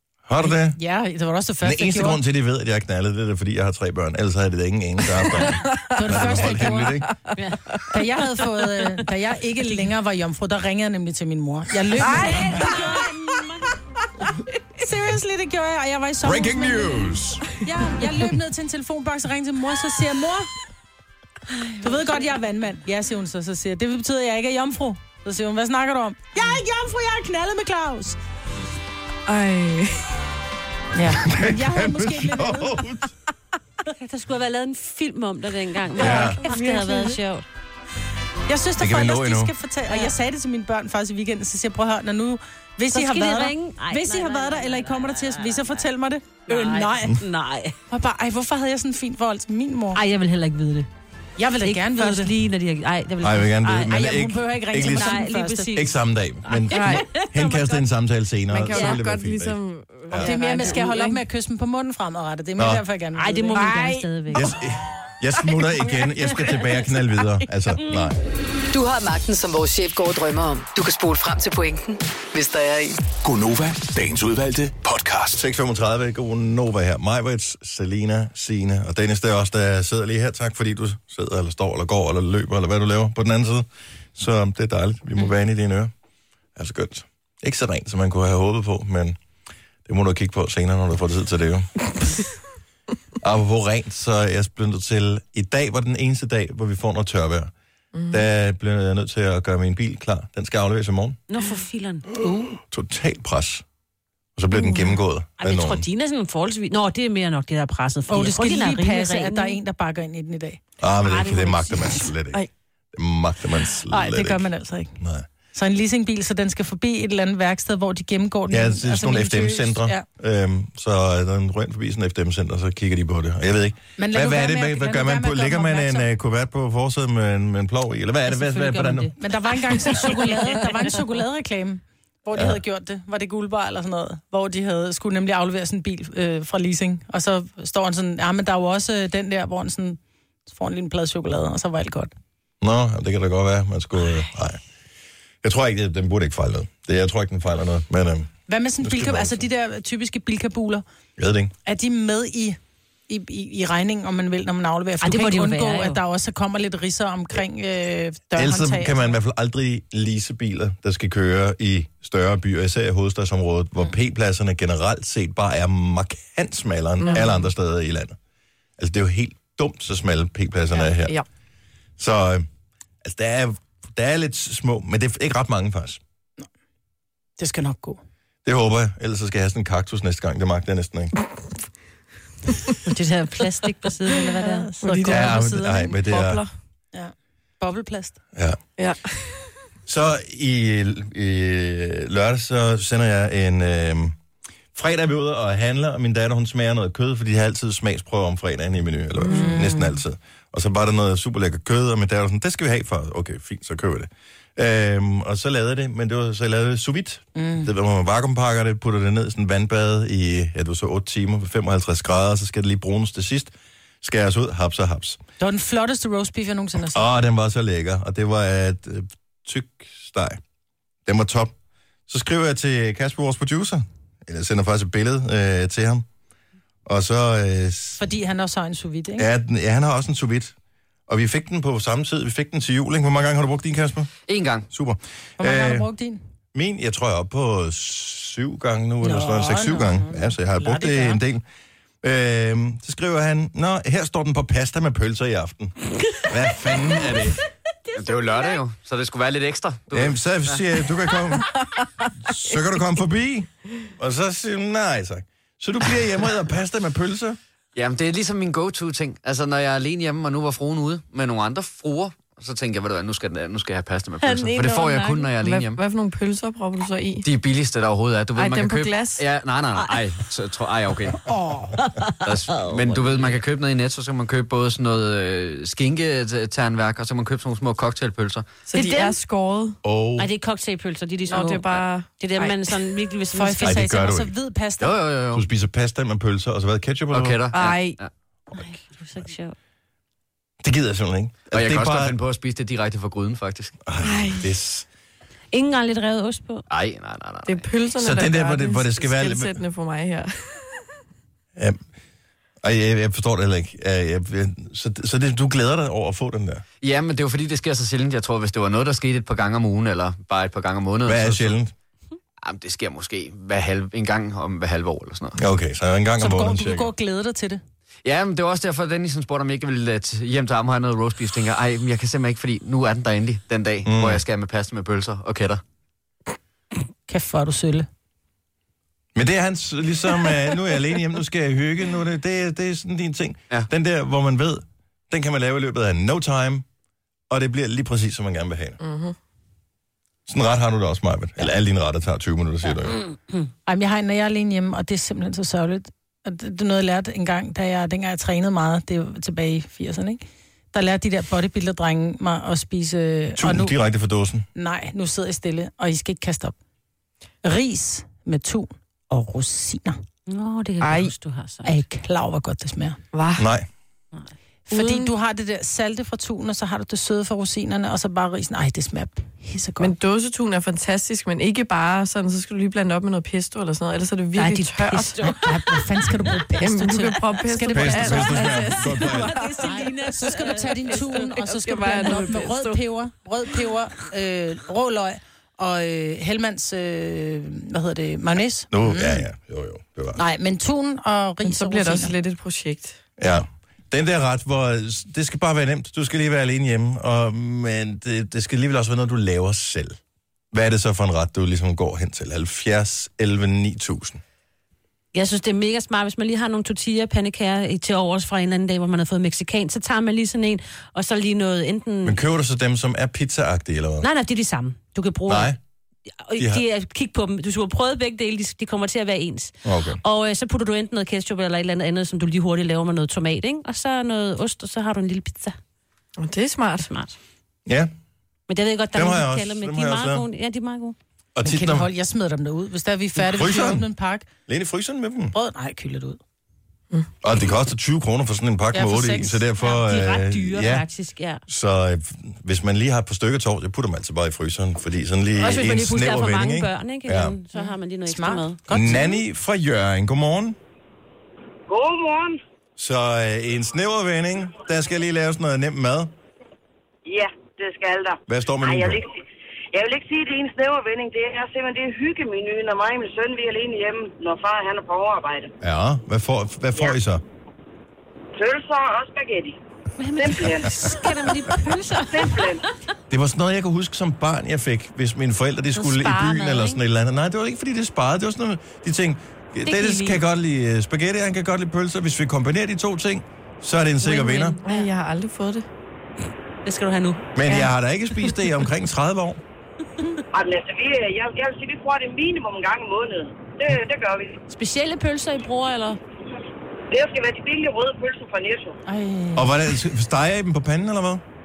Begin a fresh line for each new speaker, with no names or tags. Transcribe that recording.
Har du det?
Ja, det var også det
Den
første, jeg
eneste
gjorde.
grund til, at de ved, at jeg er knaldet, det er, fordi jeg har tre børn. Ellers havde det da ingen eneste, der har børn.
Det var det
Det
første,
er
jeg
holdt
gjorde.
hemmeligt, ikke?
Da jeg, havde fået, øh, da jeg ikke længere var jomfru, der ringede jeg nemlig til min mor. Jeg løb. Seriously, det gjorde jeg, og jeg var i sommer.
Breaking news!
Jeg, jeg løb ned til en telefonboks og ringede til min mor, så siger jeg, mor, du ved godt, jeg er vandmand. Ja, siger hun så, så siger jeg, det betyder, at jeg ikke er jomfru. Så siger hun, hvad snakker du om? Jeg er ikke jomfru, jeg er knaldet med Claus.
Ej.
Ja, men jeg havde måske lidt andet.
Der skulle have været lavet en film om dig dengang.
Ja.
Ja. Kæft, det havde været sjovt.
Jeg synes,
Det
at
kan vi
folk
nå
også, de
endnu.
skal fortælle. Og jeg sagde det til mine børn faktisk i weekenden, så siger jeg, prøv at høre, når nu... Hvis
Så
I har
skal I
været
ringe.
der,
Ej,
hvis I
nej,
har
nej,
været
nej,
der, eller I
nej,
kommer der
nej,
til os,
nej,
hvis I
nej.
fortæller mig det. Øh, nej.
Nej.
Og bare, ej, hvorfor havde jeg sådan en fin forhold til min mor?
Ej, jeg vil heller ikke vide det.
jeg vil da
ikke
gerne vide
først
det.
lige, når de har... Ej, jeg vil,
Ej, jeg vil gerne vide det,
Ej,
men
jamen, hun
ikke-
behøver ikke ringe
ikke
til
lige-
mig
Nej,
som
lige
første.
præcis.
Ikke samme dag, men
Nej.
henkaste en samtale senere.
Man kan
så
jo
vil det
også
være
godt
fint, ikke?
ligesom...
Ja.
Det er mere, man skal holde op med at kysse dem på munden fremadrettet. Det er mere
Nå.
derfor, jeg gerne vil
Ej,
vide
det må man gerne stadigvæk.
Jeg, jeg smutter igen. Jeg skal tilbage og knalde videre. Altså, nej.
Du har magten, som vores chef går og drømmer om. Du kan spole frem til pointen, hvis der er en.
Gonova, dagens udvalgte podcast.
6.35, god Nova her. Majbrits, Selina, Sine og Dennis, der også, der sidder lige her. Tak fordi du sidder, eller står, eller går, eller løber, eller hvad du laver på den anden side. Så det er dejligt. Vi må være inde i dine ører. Er skønt. Ikke så rent, som man kunne have håbet på, men det må du kigge på senere, når du får tid til det jo. Apropos rent, så er jeg blevet nødt til... I dag var den eneste dag, hvor vi får noget tørvejr. Mm. Der blev jeg nødt til at gøre min bil klar. Den skal afleveres i morgen.
Nå, for filan.
Uh.
Total pres. Og så blev den gennemgået.
Ej, men jeg tror, din er sådan forholdsvis... Nå, det er mere nok det, der er presset.
Og
jeg
det
tror,
skal
din er
lige
rimelig
passe, at
ren.
der er en, der bakker ind i den i dag.
Ah, men
Ej,
det, kan-
det må
det
du
magter man
sige.
slet ikke.
Ej.
Det magter man slet
Nej, det gør
ikke.
man altså ikke.
Nej.
Så en leasingbil, så den skal forbi et eller andet værksted, hvor de gennemgår den. altså
Ja, det er sådan nogle
minutiøst.
FDM-centre.
Ja.
Ja. Øhm, så er der en røn forbi sådan en FDM-center, så kigger de på det. Og jeg ved ikke,
Men lad
hvad,
nu
hvad er
være
det,
med
hvad, hvad
at- lad nu
gør
være
man
med
på?
at gøre
Lægger
dem
man en
opmærksom.
uh, kuvert på forsiden med en, med en plov i? Eller hvad er det?
Altså,
Hvad, hvad, hvordan?
selvfølgelig
Men der var engang sådan en chokolade, der var en chokoladereklame, hvor de ja. havde gjort det. Var det guldbar eller sådan noget? Hvor de havde, skulle nemlig aflevere sådan en bil øh, fra leasing. Og så står han sådan, ja, men der er jo også øh, den der, hvor han sådan, så får en lille plade chokolade, og så var alt godt.
Nå, det kan da godt være. Man skulle... Nej. Jeg tror ikke, det, den burde ikke fejle noget. Det, jeg tror ikke, den fejler noget. Men øhm,
Hvad med sådan
Det skal
bilkab,
man
altså de der typiske bilkabuler,
jeg ved det ikke.
er de med i, i, i, i regningen, om man vil, når man afleverer? For
Ej,
Ej,
det
det
må
kan
de
ikke
jo
undgå,
være, jo.
at der også kommer lidt risser omkring øh,
Ellers så
dørhåndtag.
kan man i hvert fald aldrig lease biler, der skal køre i større byer, især i hovedstadsområdet, hvor
Mm.
P-pladserne generelt set bare er markant smallere
Mm.
end alle andre steder i landet. Altså, det er jo helt dumt, så smalle P-pladserne er her.
Ja.
Så øh, altså, der, er, der er lidt små, men det er ikke ret mange faktisk.
Det skal nok gå.
Det håber jeg. Ellers så skal jeg have sådan en kaktus næste gang. Det magter jeg næsten ikke.
Det der plastik på siden, eller hvad det er.
Hvor de
godt. Ja,
der
men-
ja, sidder
nej,
nej,
men det er-
bobler.
Bobleplast.
Ja.
Ja.
Så i, i lørdag, så sender jeg en... Øh, fredag er vi ude og handler, og min datter, hun smager noget kød, fordi de har altid smagsprøver om fredagen i menu, eller mm. næsten altid. Og så var der noget super lækker kød, og min datter var sådan, det skal vi have for. Okay, fint, så køber jeg det. Øhm, og så lavede jeg det, men det var så jeg lavede det sous vide. Mm. Det var, hvor man vakuumpakker det, putter det ned i sådan en vandbad i, ja, det var så 8 timer på 55 grader, så skal det lige brunes til sidst. Skæres ud, haps og haps.
Det var den flotteste roast beef, jeg nogensinde har set.
Åh, den var så lækker, og det var et øh, tyk steg. Den var top. Så skriver jeg til Kasper, vores producer, eller jeg sender faktisk et billede øh, til ham, og så... Øh, s-
Fordi han også har en sous vide, ikke?
ja, den, ja, han har også en sous vide. Og vi fik den på samme tid, vi fik den til jul, ikke? Hvor mange gange har du brugt din, Kasper?
En gang.
Super.
Hvor mange øh, har
Øh,
du brugt din?
Min, jeg tror, jeg er oppe på syv gange nu, eller
Nå,
sådan noget, seks, syv
nå,
gange.
nå.
Ja, så jeg har
Lad
brugt
det
det
være.
en del. Øhm, så skriver han, Nå, her står den på pasta med pølser i aften. Hvad fanden er det?
Jamen, det er jo lørdag jo, så det skulle være lidt ekstra. Du
Jamen, så siger jeg, du kan komme, så kan du komme forbi. Og så siger jeg, nej tak. Så du bliver hjemme og æder pasta med pølser?
Jamen, det er ligesom min go-to-ting. Altså, når jeg er alene hjemme, og nu var fruen ude med nogle andre fruer, så tænker jeg, ved du hvad, nu skal, den, nu skal jeg have pasta med pølser. For
ene
det får
over
jeg kun,
nakken.
når jeg er alene
Hvad,
hjemme.
hvad for nogle pølser prøver du så i?
De billigste, der overhovedet er. Du ved,
Ej,
man
dem
kan
på
købe...
glas?
Ja, nej, nej, nej. Ej, så, tror, ej okay. Der er s-
Altså,
Men du ved, man kan købe noget i Netto, så kan man købe både sådan noget øh, skinketernværk, og så kan man købe sådan nogle små cocktailpølser.
Så
Det er
de er
dem.
skåret?
Og
Nej, det er cocktailpølser, de er de små.
Nå, det er bare...
Det er dem,
Ej.
man sådan virkelig, hvis
Føj,
man
Ej,
skal...
det
det
gør
gør
du
og så
ikke.
hvid pasta.
Jo, jo, jo, jo.
Øh. du spiser pasta med pølser, og så hvad ketchup eller
Og
okay.
kætter.
Ej.
Ja.
Ej, det er så ikke sjovt.
Det gider jeg simpelthen ikke. Altså,
Og jeg
det
kan også godt finde på at spise det direkte fra gryden, faktisk.
det er s-
Ingen gang lidt revet ost på.
Ej, nej, nej, nej.
Det er pølserne,
Så
der,
den der,
gør
hvor det- hvor det skal være lidt-
skelsættende for mig her.
ja. Ej, jeg, jeg forstår det heller ikke. Ja, Jeg, jeg, så så det, du glæder dig over at få den der?
Ja, men det er jo fordi, det sker så sjældent. Jeg tror, hvis det var noget, der skete et par gange om ugen, eller bare et par gange om måneden...
Hvad er
så- så-
sjældent?
Jamen, det sker måske hver halv, en gang om hver halve år, eller sådan noget.
Ja, Okay, så en gang
Så
om
du går,
måneden
du kan
cirka.
gå og glæde dig til det.
Ja, men det var også derfor, at Dennison spurgte, om jeg ikke ville øh, t- hjem til ham og have noget roast beef. Jeg tænker, ej, men jeg kan simpelthen ikke, fordi nu er den der endelig, den dag, mm. hvor jeg skal have med pasta med pølser og kætter.
Kæft, hvor er du sølle.
Men det er hans, ligesom, øh, nu er jeg alene hjemme, nu skal jeg hygge, nu er det, det, er- det er sådan din ting.
Ja.
Den der, hvor man ved, den kan man lave i løbet af no time, og det bliver lige præcis, som man gerne vil have det. Mm-hmm.
Mhm.
Sådan ret har du det også, Maja. Eller alle dine retter tager 20 minutter, siger ja. du.
Mm.
jo.
Hmm. Ej, men jeg har en, når jeg er alene hjemme, og det er simpelthen så sørgeligt. Og det, det er noget, jeg lærte en gang, da jeg, dengang jeg trænede meget, det var tilbage i 80'erne, ikke? Der lærte de der bodybuilder-drenge mig at spise... øh, og
Tusind
nu,
direkte fra dåsen.
nej, nu sidder jeg stille, og I skal ikke kaste op. Ris med tun og rosiner.
Nå, det kan jeg
Ej.
godt huske, du har sagt.
Er I klar over, hvor godt det smager?
Hvad?
Nej.
Fordi
Uden-
du har det der salte fra tunen, og så har du det søde fra rosinerne, og så bare risen. Ej, det smager pissegodt.
Men dåsetun er fantastisk, men ikke bare sådan, så skal du lige blande op med noget pesto eller sådan noget, ellers er det
Nej,
virkelig
dit
tørt.
pesto. Nej, hvad fanden skal du bruge pesto
Jamen, du
til?
kan prøve pesto
Skal det
på
Pæst,
alt.
pæst, pæst, pæst,
Nej, så skal du tage din tun, og så
Jeg
skal
skal
du
bare
blande
have
op med
noget
rød
pesto.
peber, rød peber, øh, rå løg og øh, Helmans, øh, hvad hedder det, mayonnaise.
Nu, mm. ja, ja, jo, jo, det var.
Nej, men tun og ris
Men så
og
bliver det også
rosiner.
lidt et projekt.
Ja. Den der ret, hvor øh, det skal bare være nemt. Du skal lige være alene hjemme, og, men det, det skal alligevel også være noget, du laver selv. Hvad er det så for en ret, du ligesom går hen til? 70, 11, 9000.
Jeg synes, det er mega smart, hvis man lige har nogle tortilla pandekager til overs fra en eller anden dag, hvor man har fået mexikan, så tager man lige sådan en, og så lige noget enten...
Men køber du så dem, som er pizzaagtige, eller hvad?
Mm. Nej, nej, det er de samme. Du kan bruge...
Nej?
Og
de har-
de er, kig på dem. Du skulle have prøvet begge dele, de, de kommer til at være ens.
Okay.
Og øh, så putter du enten noget ketchup eller et eller andet andet, som du lige hurtigt laver med noget tomat, ikke? Og så noget ost, og så har du en lille pizza.
Og det er smart.
Smart.
Ja.
Men det ved jeg godt, der
Dem
er
har
nogen,
jeg
der
også.
kalder
Dem har
med. De er
jeg også lavet.
meget gode. Ja, de er meget gode.
Og
Men
tit,
kan du
når...
holde, jeg smider dem derud. Hvis der er vi er færdige, hvis vi
Fryser
åbner
dem?
en pakke.
Lene, fryser den med dem.
Brød, nej, kylder det ud.
Og det koster 20 kroner for sådan en pakke
Ja,
med
for
8 i,
seks.
så derfor...
De er
øh,
ret dyre,
ja.
faktisk, ja.
Så øh, hvis man lige har et par stykker tov, jeg putter dem altid bare i fryseren, fordi sådan lige
Også
i
hvis man
en
lige pludselig har
snæver
for
vending,
mange
ikke?
børn, ikke?
Ja.
Så har man lige noget ekstra
Smart.
mad.
Nanni fra Jørgen, godmorgen.
Godmorgen.
Så øh, i en snæver vending, der skal lige laves noget nemt mad.
Ja, det skal der.
Hvad står
Ej,
menuen
jeg
på?
vil ikke, sige- jeg vil ikke sige, at det er en snæver vending. Det er simpelthen det er hyggemenu, når mig og min søn vi er alene hjemme, når far han er på overarbejde.
Ja, hvad får, hvad får
Ja.
I så?
Pølser og spaghetti. Simpelthen.
Skal der med de pølser?
Simpelthen.
Det var sådan noget, jeg kan huske som barn, jeg fik, hvis mine forældre de skulle i
sparemad,
byen eller
ikke?
sådan et eller andet. Nej, det var ikke, fordi det sparede. Det var sådan noget, de tænkte, det
kan I
Dennis
lide."
kan godt lide øh, spaghetti, han kan godt lide pølser. Hvis vi kombinerer de to ting, så er det en sikker
Win-win.
vinder.
Ej, jeg har aldrig fået det.
Det skal du have nu.
Men jeg har da ikke spist det i omkring 30 år.
Jamen, altså, vi, øh, jeg, jeg vil sige, vi får det minimum en gang i måneden. Det, det gør vi.
Specielle pølser, I bruger, eller?
Det skal være de billige røde pølser fra Netto.
Og hvordan, steger I dem på panden, eller hvad?